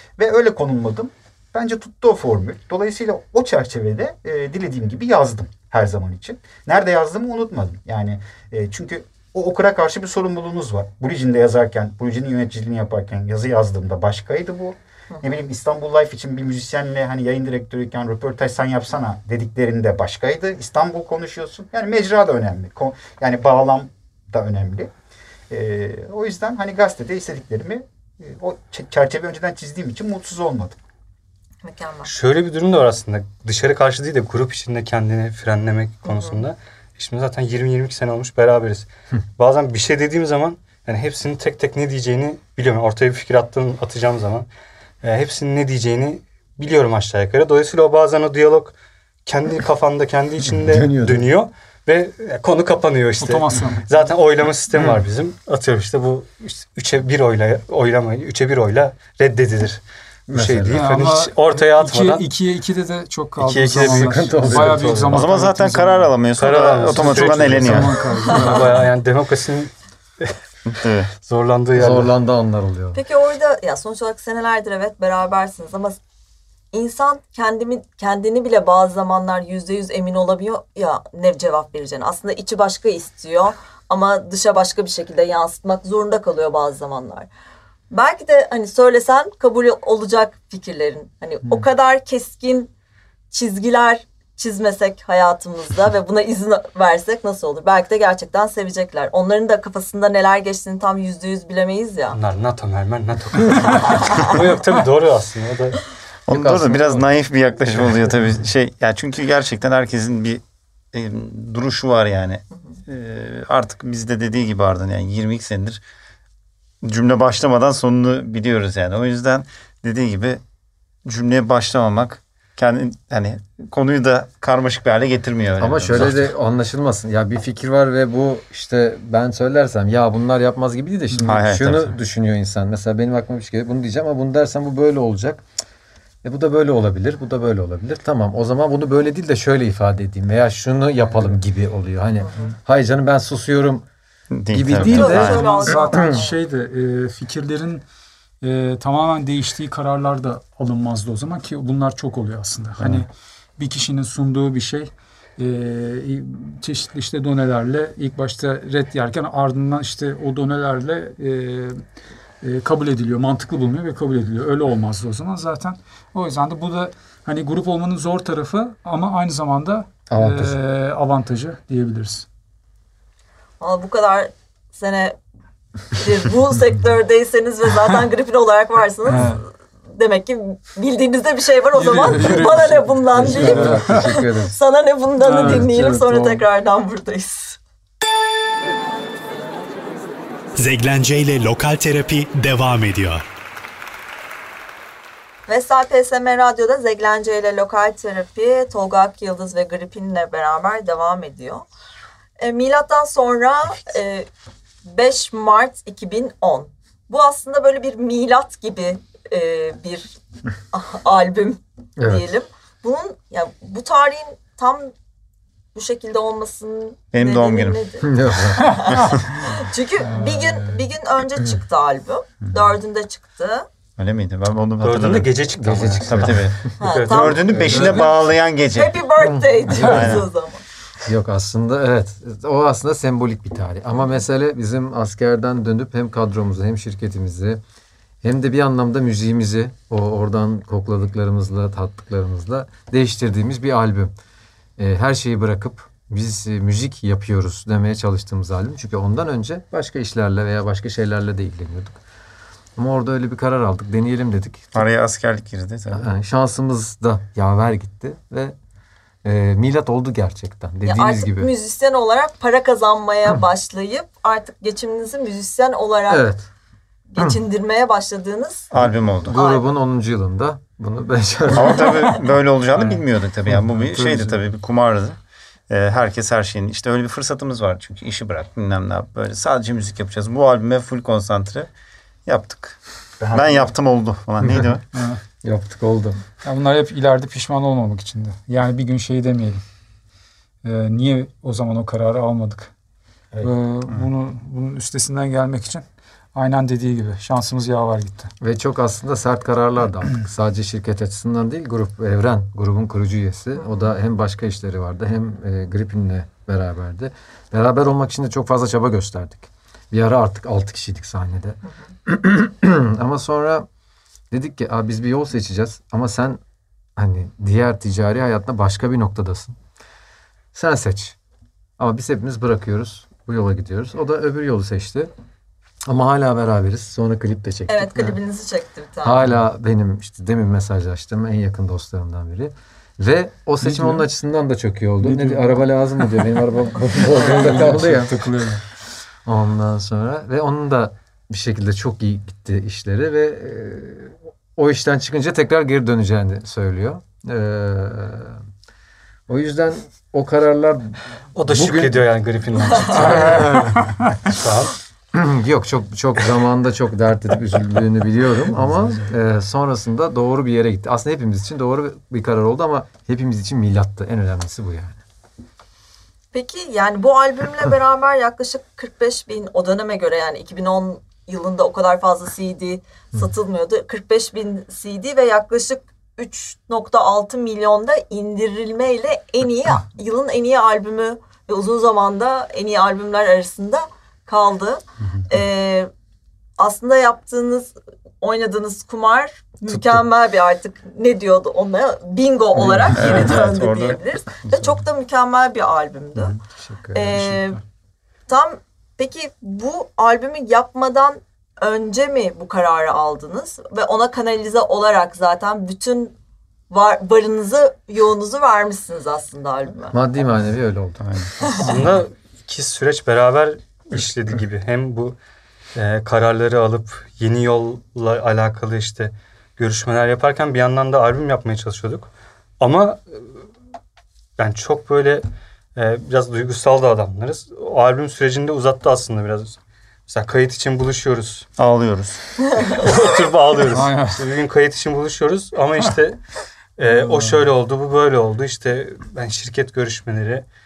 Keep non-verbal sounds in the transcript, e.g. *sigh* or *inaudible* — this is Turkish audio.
Ve öyle konumladım. Bence tuttu o formül. Dolayısıyla o çerçevede e, dilediğim gibi yazdım her zaman için. Nerede yazdığımı unutmadım. Yani e, çünkü o okura karşı bir sorumluluğunuz var. Bluejean'de yazarken, Bluejean'in yöneticiliğini yaparken yazı yazdığımda başkaydı bu. Ne bileyim İstanbul Life için bir müzisyenle hani yayın direktörüyken röportaj sen yapsana dediklerinde başkaydı. İstanbul konuşuyorsun. Yani mecra da önemli. Yani bağlam da önemli. E, o yüzden hani gazetede istediklerimi e, o çerçeve önceden çizdiğim için mutsuz olmadım. Mükemmel. Şöyle bir durum da var aslında. Dışarı karşı değil de grup içinde kendini frenlemek konusunda. Hı hı. Şimdi zaten 20-22 sene olmuş beraberiz. Bazen bir şey dediğim zaman yani hepsinin tek tek ne diyeceğini biliyorum. Ortaya bir fikir attığım, atacağım zaman e, hepsinin ne diyeceğini biliyorum aşağı yukarı. Dolayısıyla o bazen o diyalog kendi kafanda, kendi içinde *laughs* dönüyor. dönüyor. Ve konu kapanıyor işte. Otomasyon. Zaten oylama sistemi var bizim. Atıyorum işte bu işte üçe bir oyla oylamayı, üçe bir oyla reddedilir. Bu şey değil. Yani hiç ortaya atmadan. 2'ye 2'de de çok kaldı. 2'ye 2'de büyük sıkıntı oluyor. Bayağı büyük zaman. O zaman zaten karar alamıyorsun. Karar alamıyorsun. Otomatikman eleniyor. *laughs* Bayağı yani demokrasinin *laughs* zorlandığı yerler. Zorlandığı anlar oluyor. Peki orada ya sonuç olarak senelerdir evet berabersiniz ama insan kendimi kendini bile bazı zamanlar yüzde yüz emin olamıyor ya ne cevap vereceğini. Aslında içi başka istiyor ama dışa başka bir şekilde yansıtmak zorunda kalıyor bazı zamanlar. Belki de hani söylesen kabul olacak fikirlerin. Hani hmm. o kadar keskin çizgiler çizmesek hayatımızda ve buna izin versek nasıl olur? Belki de gerçekten sevecekler. Onların da kafasında neler geçtiğini tam yüzde yüz bilemeyiz ya. Onlar NATO mermer NATO. *laughs* Yok tabii doğru aslında. O da Onda da biraz naif bir yaklaşım oluyor tabii. *laughs* Şey ya çünkü gerçekten herkesin bir e, duruşu var yani. E, artık bizde dediği gibi Ardan yani 22 senedir cümle başlamadan sonunu biliyoruz yani. O yüzden dediği gibi cümleye başlamamak kendi hani konuyu da karmaşık bir hale getirmiyor. öyle Ama bir şöyle de anlaşılmasın. Ya bir fikir var ve bu işte ben söylersem ya bunlar yapmaz gibi değil de şimdi Hayır, şunu tabii. düşünüyor insan. Mesela benim aklıma bir şey geliyor. Bunu diyeceğim ama bunu dersen bu böyle olacak. E bu da böyle olabilir, bu da böyle olabilir. Tamam o zaman bunu böyle değil de şöyle ifade edeyim veya şunu yapalım gibi oluyor. Hani hay canım ben susuyorum gibi değil de. Zaten *clears throat* şey de e, fikirlerin e, tamamen değiştiği kararlar da alınmazdı o zaman ki bunlar çok oluyor aslında. Hani bir kişinin sunduğu bir şey e, çeşitli işte donelerle ilk başta red yerken ardından işte o donelerle e, e, kabul ediliyor, mantıklı bulunuyor ve kabul ediliyor. Öyle olmazdı o zaman zaten. O yüzden de bu da hani grup olmanın zor tarafı ama aynı zamanda Avantajı. e, avantajı diyebiliriz. Ama bu kadar sene bir bu *laughs* sektördeyseniz ve zaten *laughs* gripin olarak varsınız. Demek ki bildiğinizde bir şey var o Yürü- zaman yürü- bana ne bundan deyip Evet, teşekkür ederim. sana ne bundanı Evet, dinleyelim evet, sonra doğru. tekrardan buradayız. Zeglence ile Lokal Terapi devam ediyor. Vestel PSM Radyo'da Zeglence ile Lokal Terapi Tolga Akyıldız ve Gripin'le beraber devam ediyor. E, milattan sonra e, 5 Mart 2010. Bu aslında böyle bir milat gibi e, bir *laughs* albüm Evet. diyelim. Bunun ya bu tarihin tam bu şekilde olmasının Benim doğum günüm. *laughs* Çünkü bir gün bir gün önce çıktı albüm. Dördünde çıktı. Öyle miydi? Ben onu Dördünde hatırladım. gece çıktı. Gece çıktı. Tabii tabii. Ha, Evet, tam Dördünü beşine bağlayan gece. Happy birthday diyoruz o zaman. Yok aslında evet. O aslında sembolik bir tarih. Ama mesele bizim askerden dönüp hem kadromuzu hem şirketimizi hem de bir anlamda müziğimizi o oradan kokladıklarımızla, tattıklarımızla değiştirdiğimiz bir albüm. Ee, her şeyi bırakıp biz e, müzik yapıyoruz demeye çalıştığımız albüm. Çünkü ondan önce başka işlerle veya başka şeylerle de ilgileniyorduk. Ama orada öyle bir karar aldık. Deneyelim dedik. Araya askerlik girdi tabii. Yani şansımız da yaver gitti ve e, milat oldu gerçekten. Ya Dediğiniz artık gibi. müzisyen olarak para kazanmaya başlayıp artık geçiminizi müzisyen olarak Evet. geçindirmeye başladığınız Albüm oldu. Grubun 10. yılında bunu başardık. Ama tabii *laughs* böyle olacağını bilmiyorduk tabii. Yani bu bir şeydi tabii bir kumardı. Ee, herkes her şeyin işte öyle bir fırsatımız var çünkü işi bırak bilmem ne yap böyle sadece müzik yapacağız. Bu albüme full konsantre yaptık. Ben yaptım oldu falan neydi o? *laughs* Yaptık oldu. Ya bunlar hep ileride pişman olmamak için de. Yani bir gün şey demeyelim. Ee, niye o zaman o kararı almadık? Evet. Ee, bunu bunun üstesinden gelmek için aynen dediği gibi şansımız yaver gitti. Ve çok aslında sert kararlar da aldık. *clears throat* Sadece şirket açısından değil grup Evren grubun kurucu üyesi. O da hem başka işleri vardı hem e, Gripin'le beraberdi. Beraber olmak için de çok fazla çaba gösterdik. Bir ara artık 6 kişiydik sahnede. *clears throat* ama sonra dedik ki Aa, biz bir yol seçeceğiz ama sen hani diğer ticari hayatında başka bir noktadasın. Sen seç. Ama biz hepimiz bırakıyoruz. Bu yola gidiyoruz. O da öbür yolu seçti. Ama hala beraberiz. Sonra klip de çektik. evet klibinizi çekti bir tane. Hala benim işte demin mesajlaştığım en yakın dostlarımdan biri. Ve o seçim onun açısından da çok iyi oldu. Ne Ne, diyor? araba lazım mı diyor. Benim *laughs* araba Bodrum'da kaldı ya. Takılıyorum. Ondan sonra ve onun da bir şekilde çok iyi gitti işleri ve e, o işten çıkınca tekrar geri döneceğini söylüyor. E, o yüzden o kararlar O da Bugün- şükrediyor yani çıktı. Şu an. *clears throat* Yok çok çok zamanda çok dert edip üzüldüğünü biliyorum ama e, sonrasında doğru bir yere gitti. Aslında hepimiz için doğru bir karar oldu ama hepimiz için milattı. En önemlisi bu yani. Peki yani bu albümle beraber yaklaşık 45 bin o döneme göre yani 2010 yılında o kadar fazla CD satılmıyordu. 45 bin CD ve yaklaşık 3.6 milyonda indirilmeyle en iyi yılın en iyi albümü ve uzun zamanda en iyi albümler arasında kaldı. Ee, aslında yaptığınız oynadığınız kumar mükemmel bir artık ne diyordu ona bingo olarak geri Evet, evet, döndü orada- diyebiliriz. *laughs* Ve çok da mükemmel bir albümdü. Teşekkür ederim. Ee, tam peki bu albümü yapmadan önce mi bu kararı aldınız ve ona kanalize olarak zaten bütün var, varınızı yoğunuzu vermişsiniz aslında albüme. Maddi manevi öyle oldu. Aslında iki süreç beraber işledi gibi. Hem bu e, kararları alıp yeni yolla alakalı işte görüşmeler yaparken bir yandan da albüm yapmaya çalışıyorduk. Ama e, ben çok böyle e, biraz duygusal da adamlarız. O albüm sürecinde uzattı aslında biraz. Mesela kayıt için buluşuyoruz. Ağlıyoruz. *laughs* Oturup ağlıyoruz. Aynen. İşte bir gün kayıt için buluşuyoruz ama işte e, o şöyle oldu, bu böyle oldu. İşte ben şirket görüşmeleri